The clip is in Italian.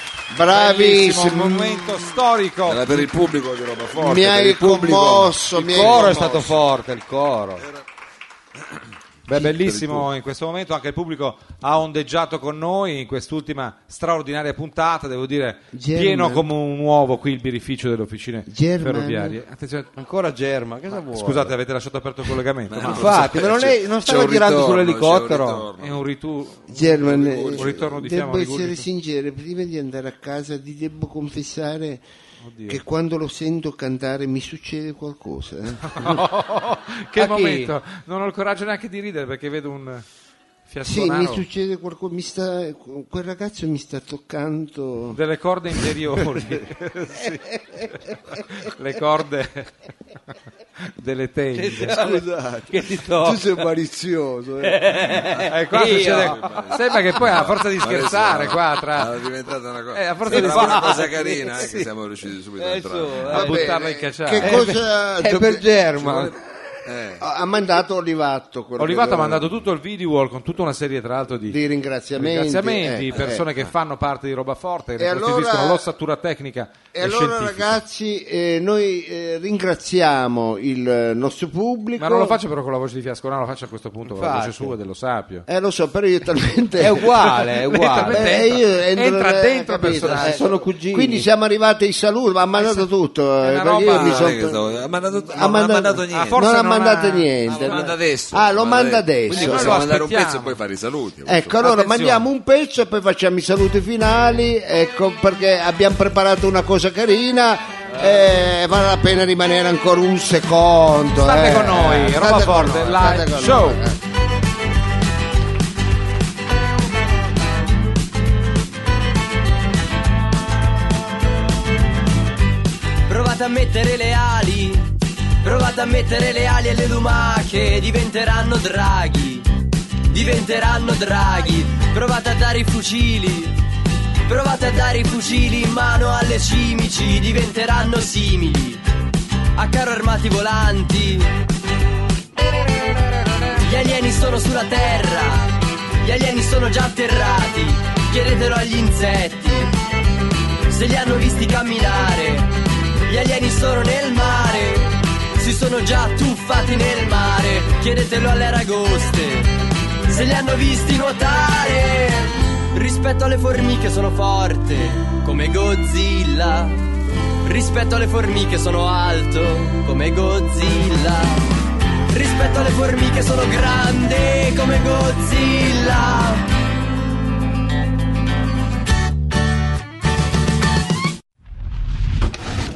Bravissimo, un Bravissimo. momento storico. Era per il pubblico di roba forte. Mi per hai il pubblico. commosso, mi Il hai coro è commosso. stato forte, il coro. Beh, bellissimo in questo momento anche il pubblico ha ondeggiato con noi in quest'ultima straordinaria puntata, devo dire, German. pieno come un uovo qui il birrificio delle officine German. ferroviarie. Attenzione, Ancora Germa, cosa vuoi? scusate, avete lasciato aperto il collegamento. ma Infatti, ma non, è, non stava girando sull'elicottero. è un ritu German, eh, Un ritorno di fiamma devo a Ligurgito. essere sincero, prima di andare a casa ti devo confessare Oddio. che quando lo sento cantare mi succede qualcosa. eh. che A chi? momento! Non ho il coraggio neanche di ridere perché vedo un Sì, mi fiasconaro succede qualcosa, mi sta, quel ragazzo mi sta toccando. delle corde interiori. Sì. Le corde delle tende. Ah, Scusate, Che ti tocca? tu sei esatto." malizioso. eh. Eh, qua Io? succede- Sembra che poi a forza di scherzare qua tra... Ah, Era Ah, diventata una cosa, Eh, a forza Era di una fare- cosa carina eh, Sì. che siamo riusciti subito a Eh, entrare. su, a Va bene, buttarla in Eh, cacciare. Che cosa È Eh, per German. Eh, ha ha mandato Olivato? quello che Olivato ha doveva- mandato tutto il video wall con tutta una serie tra l'altro di, di ringraziamenti. ringraziamenti, eh, persone eh. che fanno parte di roba forte, che E costituiscono allora- l'ossatura tecnica e, E allora scientifica. ragazzi, eh, noi eh, ringraziamo il eh, nostro pubblico. Ma non lo faccio però con la voce di Fiasconaro, lo faccio a questo punto con la voce Infatti. sua dello Sapio. Eh, lo so, però io talmente... È uguale, è uguale. Beh, Mentalmente- io entro- Entra eh, dentro il capito, personaggio. eh. Sono cugini. Quindi siamo arrivati ai saluti, ma ha mandato tutto. eh, una perché roba- io mi ah, son- che stavo- ha mandato, non ha mandato- mandato Ah, niente. forse non ha non ha- mandato Ah, niente. lo manda adesso. Ah, lo manda Quindi adesso. Quindi possiamo lo mandare un aspettiamo. pezzo e poi fare i saluti. Ecco, allora Attenzione. mandiamo un pezzo e poi facciamo i saluti finali, ecco, perché abbiamo preparato una cosa carina e vale la pena rimanere ancora un secondo. Eh. State eh. con noi, State roba con forte, noi, live state con show. noi. eh. Provate a mettere le ali, provate a mettere le ali alle lumache, diventeranno draghi, diventeranno draghi. Provate a dare i fucili, provate a dare i fucili in mano alle cimici, diventeranno simili a carro armati volanti. Gli alieni sono sulla terra, gli alieni sono già atterrati, chiedetelo agli insetti se li hanno visti camminare. Gli alieni sono nel mare, si sono già tuffati nel mare. Chiedetelo alle aragoste, se li hanno visti nuotare. Rispetto alle formiche sono forte, come Godzilla. Rispetto alle formiche sono alto, come Godzilla. Rispetto alle formiche sono grande, come Godzilla.